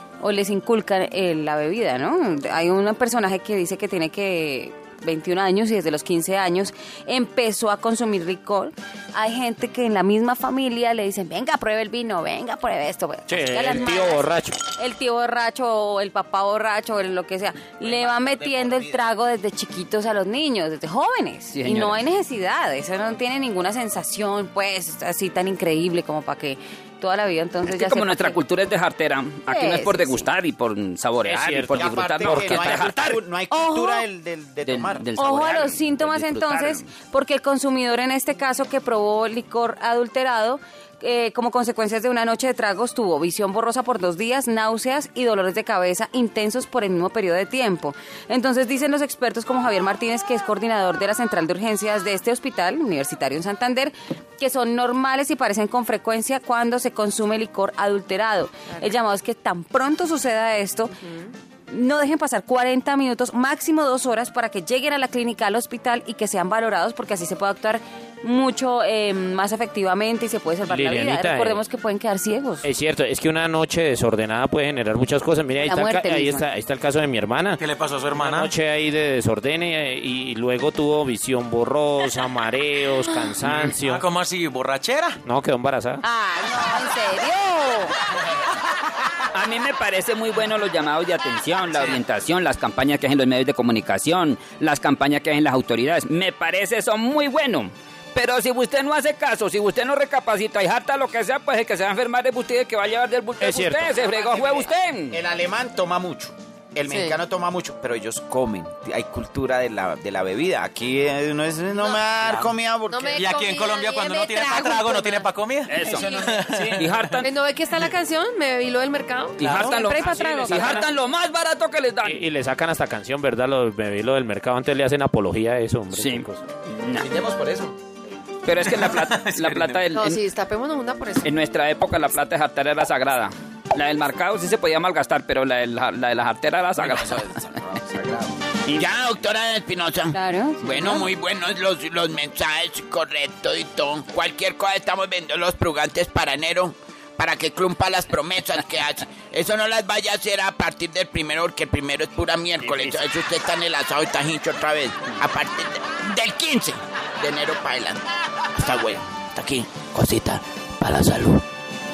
o les inculcan eh, la bebida, ¿no? Hay un personaje que dice que tiene que 21 años y desde los 15 años empezó a consumir licor. Hay gente que en la misma familia le dicen, venga, pruebe el vino, venga, pruebe esto. bueno, Sí, chica, las el tío malas". borracho. El tío borracho o el papá borracho o el lo que sea. Pues Le va metiendo el trago desde chiquitos a los niños, desde jóvenes. Sí, y no señora. hay necesidad. Eso no tiene ninguna sensación, pues, así tan increíble como para que toda la vida entonces Es que ya como sepa nuestra que- cultura es de jartera, aquí no es por Sí, sí, degustar y por Es saborear y cierto. por Y disfrutar, Aparte no, que por no hay, disfrutar cultu- no hay cultura Ojo. del, del- de del- tomar. del Ojo a saborear, los síntomas del disfrutar. entonces, porque el consumidor en este caso que probó licor adulterado, eh, como consecuencias de una noche de tragos, tuvo visión borrosa por dos días, náuseas y dolores de cabeza intensos por el mismo periodo de tiempo. Entonces dicen los expertos como Javier Martínez, que es coordinador de la central de urgencias de este hospital universitario en Santander, que son normales y parecen con frecuencia cuando se consume licor adulterado. El llamado es que tan pronto suceda esto, no dejen pasar 40 minutos, máximo dos horas, para que lleguen a la clínica, al hospital y que sean valorados, porque así se puede actuar mucho eh, más efectivamente y se puede salvar la Lilianita, vida. eh, Recordemos que pueden quedar ciegos. Es cierto, es que una noche desordenada puede generar muchas cosas. Mira, ahí, La está, el ca- muerte ahí misma. está, ahí está el caso de mi hermana. ¿Qué le pasó a su Una hermana? noche ahí de desorden y, y luego tuvo visión borrosa, mareos, cansancio. Ah, ¿Cómo Ah, así? ¿Borrachera? No, quedó embarazada. ¡Ay, Ah, no, en serio! A mí me parece muy bueno los llamados de atención, la orientación, las campañas que hacen los medios de comunicación, las campañas que hacen las autoridades. Me parece eso muy bueno. Pero si usted no hace caso, si usted no recapacita y harta lo que sea, pues el que se va a enfermar es usted, el que va a llevar del bulto Es es usted, cierto. se fregó fue Eh, El, usted. alemán toma mucho. El Sí. mexicano toma mucho, pero ellos comen. Hay cultura de la, de la bebida. Aquí eh, no es no, me va a dar comida porque... no me- Y aquí en Comida, Colombia ni cuando de no tiene para trago, trago, no pues, tiene no. para comida. Eso. Y hartan, ¿Eh, ¿No ve que está la canción? Me vi lo del mercado. y hartan lo, Siempre hay pa' trago. y hartan lo más barato que les dan. Y, y le sacan hasta canción, ¿verdad? Los bebés, lo del mercado, antes le hacen apología a eso, hombre. Sí. qué cosa. Nah. Brindemos por eso. Pero es que la plata, la plata del- No, en- sí, destapémonos una por eso. En nuestra época la plata de jartera era sagrada. La del marcado sí se podía malgastar, pero la de la, la de la jartera era sagrada. Ya, doctora Espinosa. Claro. Bueno, muy buenos los, los mensajes, correcto y todo. Cualquier cosa estamos viendo los prugantes para enero, para que clumpa las promesas que hace. Eso no las vaya a hacer a partir del primero, porque el primero es pura miércoles. Eso, eso usted está en el asado y está hincho otra vez. A partir de- del 15 de enero para adelante. Hasta bueno. Hasta aquí. Cosita para la salud.